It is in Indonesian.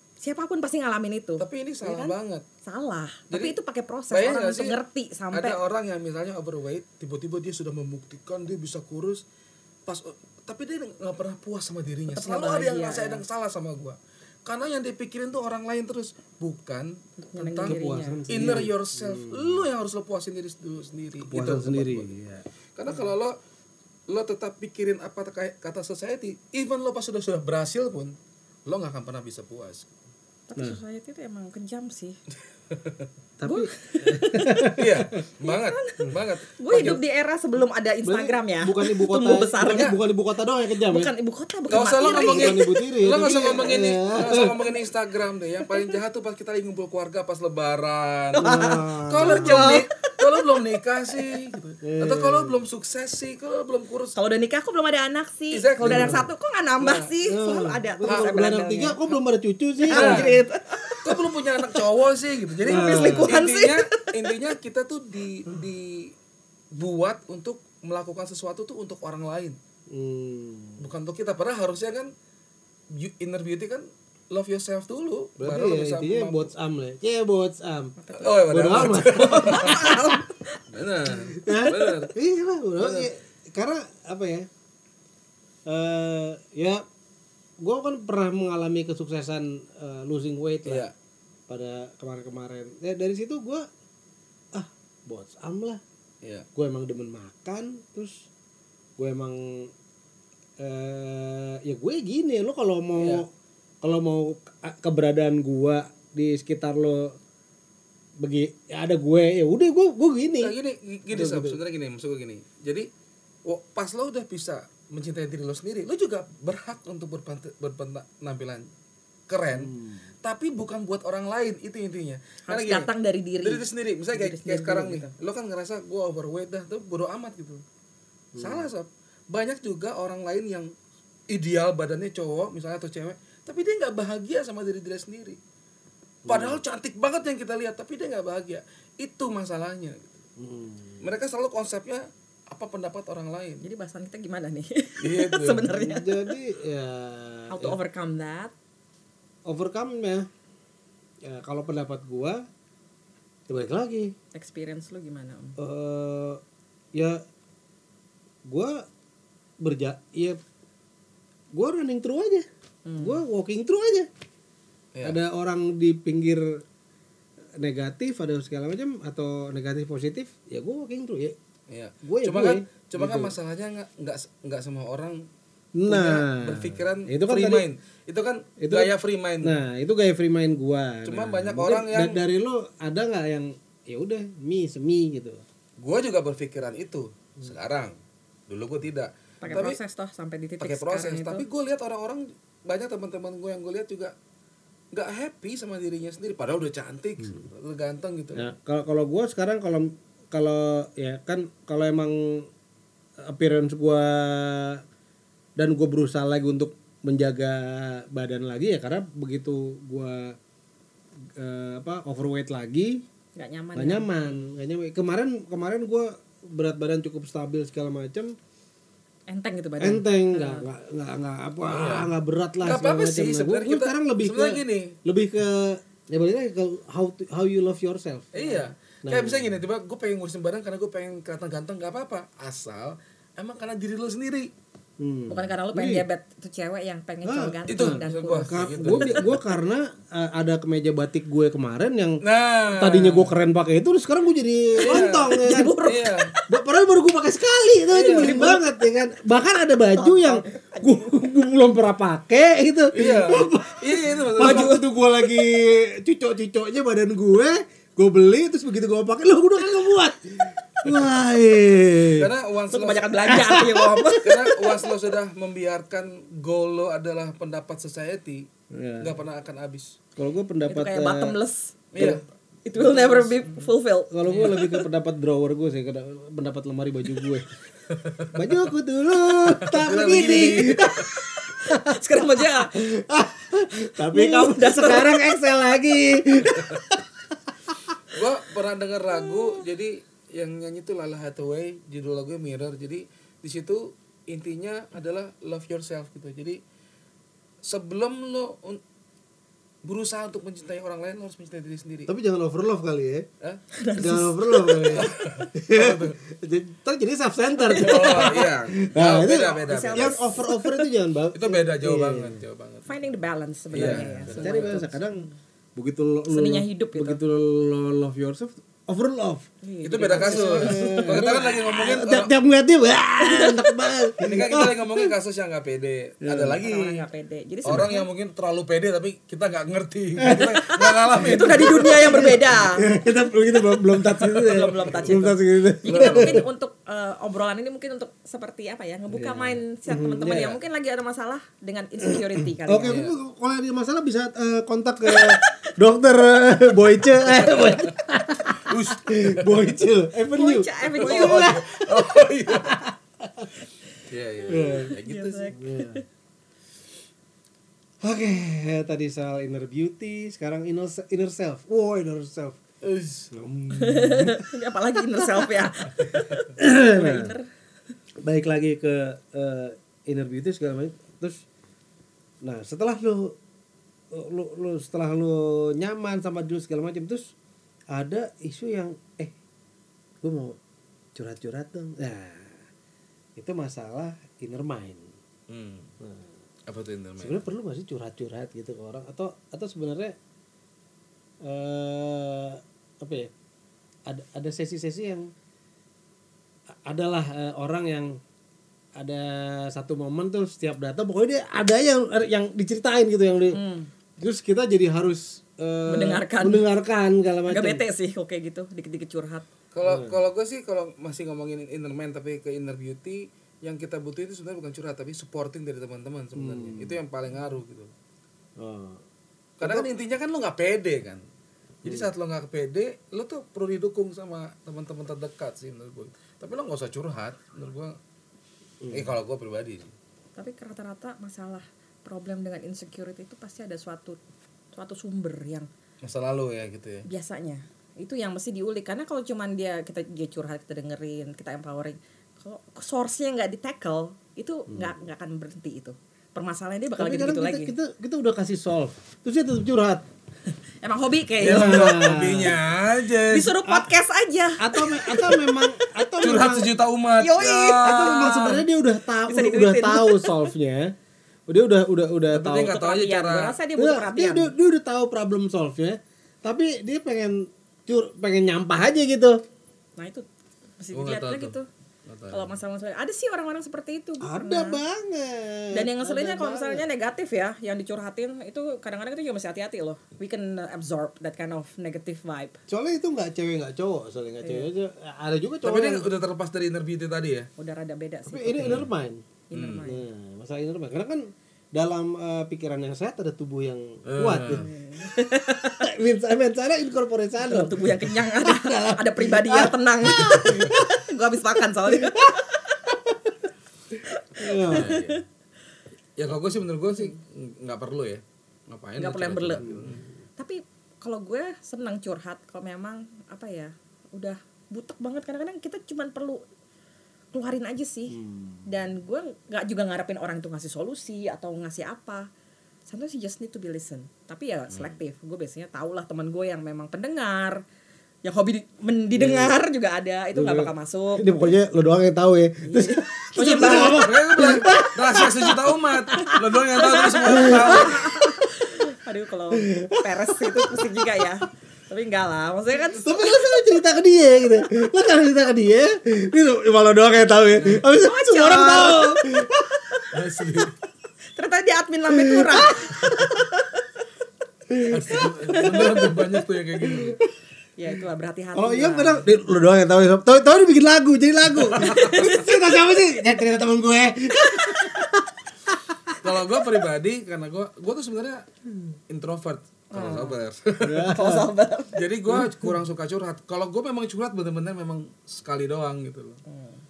siapapun pasti ngalamin itu. tapi ini salah kan? banget Salah. tapi Jadi, itu pakai proses Bayang orang nggak untuk sih, ngerti sampai ada orang yang misalnya overweight tiba-tiba dia sudah membuktikan dia bisa kurus pas tapi dia nggak pernah puas sama dirinya Tetap selalu nggak ada yang bahagia, ya. ngerasa ada yang salah sama gua karena yang dipikirin tuh orang lain terus bukan nyenengin tentang dirinya. Kepuasan inner yourself lu yang harus lo puasin diri dulu sendiri puasa Gitu. sendiri ya. karena kalau lo lo tetap pikirin apa kayak kata society even lo pas sudah sudah berhasil pun lo nggak akan pernah bisa puas Hmm. tapi society itu emang kejam sih. Tapi iya banget banget Gue hidup di era sebelum ada Instagram ya. bukan ibu kota, Tumbuh besar. bukan, bukan ibu kota doang yang kejam Bukan ya. ibu kota, bukan Gak usah lo Mak Iri. ngomongin Bukan ibu tiri, Lo gak usah tapi- ngomongin Iya. Gak usah ngomongin Instagram deh Yang paling jahat tuh pas kita lagi ngumpul keluarga Pas lebaran Iya. Ah, Ah, Kalau belum ni- kalau belum nikah sih gitu. Iya. Atau kalau belum sukses sih Kalau belum kurus Kalau udah nikah kok belum ada anak sih. Exactly. Nah. Kalau udah anak satu kok nggak nambah Nah, sih. Selalu ada. Nah, gitu. Lu Kalau udah anak tiga, kok belum ada cucu sih? Anjrit. Kok belum punya anak cowok sih gitu Iya. Jadi selingkuhan sih. intinya, intinya kita tuh di, dibuat untuk melakukan sesuatu tuh untuk orang lain Hmm. Bukan untuk kita Padahal harusnya kan you- Inner beauty kan Love yourself dulu Berarti baru lo ya bisa intinya mem- bots am lah. Ya bots am. Oh, ya, Bodo benar. amat. Benar. Benar. Hah? Iya lah, bodo amat. Ya, Karena apa ya? Eh ya gue kan pernah mengalami kesuksesan eh, losing weight lah Iya. pada kemarin-kemarin. Ya dari situ gue ah bots am lah. Iya. gue emang demen makan terus gue emang eh ya gue gini lo kalau mau Iya. kalau mau ke- keberadaan gue di sekitar lo begi ya ada gue ya udah gue gue gini Nah, gini, gini Sob, sebenarnya gini, maksud gue gini. Jadi wo- pas lo udah bisa mencintai diri lo sendiri, lo juga berhak untuk berpant- berpenampilan keren. Tapi bukan buat orang lain, itu intinya. Hmm. Harus datang dari diri. Dari diri sendiri. Misalnya kayak, kayak sekarang gitu. nih, lo kan ngerasa gue overweight dah, tapi bodo amat gitu. Hmm. Salah sob. Banyak juga orang lain yang ideal badannya cowok misalnya atau cewek, tapi dia nggak bahagia sama diri dia sendiri. Hmm. Padahal cantik banget yang kita lihat, tapi dia nggak bahagia. Itu masalahnya. gitu. Hmm. Mereka selalu konsepnya apa pendapat orang lain. Jadi bahasan kita gimana nih? Gitu. Sebenarnya. jadi ya How Iya. to overcome that? overcome ya kalau pendapat gue ya balik lagi Experience lu gimana om? eh ya gue berja ya gue running through aja gue walking through aja Hmm. Iya. ada orang di pinggir negatif ada segala macam atau negatif positif ya gue walking through ya Iya. Gue ya gue, cuma kan, cuma kan masalahnya nggak nggak se- nggak semua orang punya nah berpikiran itu kan free tadi- mind. Itu kan itu- gaya free mind. nah itu gaya free mind gue Hmm. Cuma nah, banyak mungkin orang da- yang- dari lo ada nggak yang ya udah mi semi gitu Gue juga berpikiran itu sekarang. Dulu gue tidak. Pakai Tapi- proses toh sampai di titik pakai sekarang proses itu. tapi gue lihat orang-orang banyak teman-teman gue yang gue lihat juga nggak happy sama dirinya sendiri padahal udah cantik udah ganteng gitu Nah, kalau kalau gue sekarang kalau kalau ya kan kalau emang appearance gue dan gue berusaha lagi untuk menjaga badan lagi ya karena begitu gue apa overweight lagi Gak nyaman. nggak nyaman nggak nyaman kemarin kemarin gue berat badan cukup stabil segala macam Enteng gitu badan. enteng nggak nggak nggak nggak apa ah, nggak berat lah Iya. Nggak segala apa-apa sih, macam. Nah, gua- sebenarnya gua kita- sekarang lebih ke sebenarnya gini. lebih ke ya balik lagi ke how to- how you love yourself iya kayak misalnya gini tiba gue pengen ngurusin badan karena gue pengen kelihatan ganteng nggak apa-apa asal emang karena diri lo sendiri Hmm. Bukan karena lu pengen diabet tuh cewek yang pengen cowok ganteng itu dan maksud kurus. gue Ka- gue bi- gue karena uh, ada kemeja batik gue kemarin yang nah tadinya gue keren pakai itu terus sekarang gue jadi lontong ya kan iya Ba- padahal baru gue pakai sekali itu aja beli banget ya kan bahkan ada baju yang gue belum pernah pakai gitu iya iya itu maksud baju itu gue lagi cucok-cucoknya badan gue gue beli terus begitu gue pakai lo gue udah kagak muat wah eh. karena once Lu lo kebanyakan belanja artinya Om. Ya, karena once lo sudah membiarkan goal lo adalah pendapat society Iya. nggak pernah akan habis kalau gue Itu pendapat kayak eh, bottomless. iya It will never be fulfilled. Kalau gue lebih ke pendapat drawer gue sih, ke pendapat lemari baju gue. baju aku dulu tak begini. Sekarang aja Tapi kamu udah sekarang Excel lagi. gua pernah denger lagu jadi yang nyanyi itu Lala Hathaway judul lagunya Mirror jadi di situ intinya adalah love yourself gitu jadi sebelum lo un- berusaha untuk mencintai orang lain lo harus mencintai diri sendiri Tapi jangan overlove kali ya. Hah? Jangan overlove kali ya. Jadi- Ntar jadi self center. oh iya Nah, itu Iya. Jauh, beda beda beda. yang over over itu jangan banget. itu beda jauh banget jauh banget finding the Iya. balance Iya, sebenarnya ya. Cari bahasa kadang begitu lo, lo- Seninya lo- hidup gitu. begitu lo, lo love yourself over love itu beda kasus kalau kita kan lagi ngomongin tiap tiap ngeliat dia wah enak banget ini kan kita lagi ngomongin kasus yang nggak pede ada lagi orang nggak pede jadi orang yang mungkin terlalu pede tapi kita nggak ngerti kita nggak ngalamin Oh, itu udah di dunia yang berbeda Iya, kita belum kita belum belum touch gitu ya Belum- belum touch belum itu. Iya, touch gitu jadi kita mungkin untuk eh, obrolan ini mungkin untuk seperti apa ya ngebuka mindset teman-teman iya. yang mungkin lagi ada masalah dengan insecurity kali Oke, ya aku kalau ada masalah bisa eh, kontak ke dokter eh, Boyce eh Boy- Us. Boyce Avenue. Puncak avenue. oh iya Iya, iya, iya. Ya gitu sih. Iya. Oke, eh, tadi soal inner beauty, sekarang inner se- inner self. Wow, inner self. Us. Ini apalagi inner self ya Nah, inner Baik lagi ke eh, inner beauty segala macam. Terus nah, setelah lu lu, lu setelah lu nyaman sama diri lu segala macam terus ada isu yang eh gue mau curhat-curhat dong. Nah, itu masalah inner mind. Hmm. Apa tuh yang namanya? sebenarnya perlu gak sih curhat-curhat gitu ke orang atau atau sebenarnya eh apa ya ada ada sesi-sesi yang a- adalah eh, orang yang ada satu momen tuh setiap datang pokoknya dia ada yang yang diceritain gitu yang di- Hmm. terus kita jadi harus eh, Mendengarkan. mendengarkan segala Agak macam bete sih kok kayak gitu dikit-dikit curhat Kalau kalau gue sih kalau masih ngomongin inner man tapi ke inner beauty yang kita butuh itu sebenarnya bukan curhat tapi supporting dari teman-teman sebenarnya. Itu yang paling ngaruh gitu. Oh. Karena kan intinya kan lo nggak pede kan. Jadi saat lo nggak pede, lo tuh perlu didukung sama teman-teman terdekat sih menurut gue. Tapi lo nggak usah curhat, menurut gue. Eh kalau gue pribadi sih. tapi rata-rata masalah problem dengan insecurity itu pasti ada suatu suatu sumber yang masa lalu ya gitu ya. biasanya itu yang mesti diulik karena kalau cuman dia kita dia curhat kita dengerin kita empowering kalau source-nya nggak di tackle itu Hmm. nggak nggak akan berhenti itu permasalahan dia tapi bakal gitu kadang gitu kita, lagi kita kita udah kasih solve terus dia tetap curhat emang hobi Ya kayak udah hobinya aja. disuruh podcast aja atau me- atau memang atau Curhat memang- sejuta umat. Yoi. atau Ya. memang sebenarnya dia udah tahu Bisa udah, diduitin. udah tahu solve nya dia udah udah udah Tapi tahu dia nggak tahu aja perhatian cara. gue rasa dia Nggak, butuh dia, perhatian Iya, dia, dia udah tahu problem solve nya tapi dia pengen cur pengen nyampah aja gitu nah itu mesti Gua nggak dilihatnya tahu tuh. gitu Nggak tahu. kalau masalah-masalah ada sih orang-orang seperti itu gua ada pernah. banget Dan yang ngeselinnya Ada kalau banget. misalnya negatif ya, yang dicurhatin itu kadang-kadang kita juga mesti hati-hati loh. We can absorb that kind of negative vibe. soalnya itu nggak cewek nggak cowok soalnya nggak Iya. cewek aja Ya, ada juga cowok Tapi dia yang- udah terlepas dari inner beauty tadi ya. Udah rada beda tapi sih. ini inner mind Iya. Inner mind. nah masalah inner mind karena kan dalam eh, pikiran yang sehat ada tubuh yang Eh. kuat ya. Mensana incorpore sano. Dalam tubuh yang kenyang ada, ada pribadi yang tenang. Gua habis makan soalnya. Iya. Ya kalau gue sih menurut gue sih nggak perlu ya. Ngapain? Nggak lo perlu yang curhat-curhat berle- gitu. Tapi kalau gue senang curhat kalau memang apa ya, udah butek banget kadang-kadang kita cuman perlu keluarin aja sih. Dan gue nggak juga ngarepin orang itu ngasih solusi atau ngasih apa. Sometimes you just need to be listen. Tapi ya selektif. Gue biasanya tau lah teman gue yang memang pendengar, yang hobi di- mendidengar juga ada. Itu nggak bakal masuk. Ini pokoknya lo doang yang tahu ya. Terus Oh, iya, bener. Nah, Makanya gue bilang, Rahasia sejuta umat. Lo doang yang tahu terus semua orang tahu. Aduh kalau peres itu pusing juga ya. Tapi enggak lah. Maksudnya kan tapi lo sama cerita ke dia gitu. Lo kan cerita ke dia, gitu. Malah lo doang yang tahu ya. Habis itu semua orang tahu. Asli. ternyata dia admin lambe turah. Asli. Beneran tuh banyak tuh yang kayak gitu. gini. ya itulah berhati-hati. Kalau lah. iya kadang "Dit, lo doang yang tahu. ya." Tahu tahu dia bikin lagu, jadi lagu. Terus cerita siapa sih? Ya cerita temen gue. Kalau gue pribadi karena gue gue tuh sebenarnya introvert kalau sabar. Kalau sabar. Jadi gue kurang suka curhat. Kalau gue memang curhat bener-bener memang sekali doang gitu loh.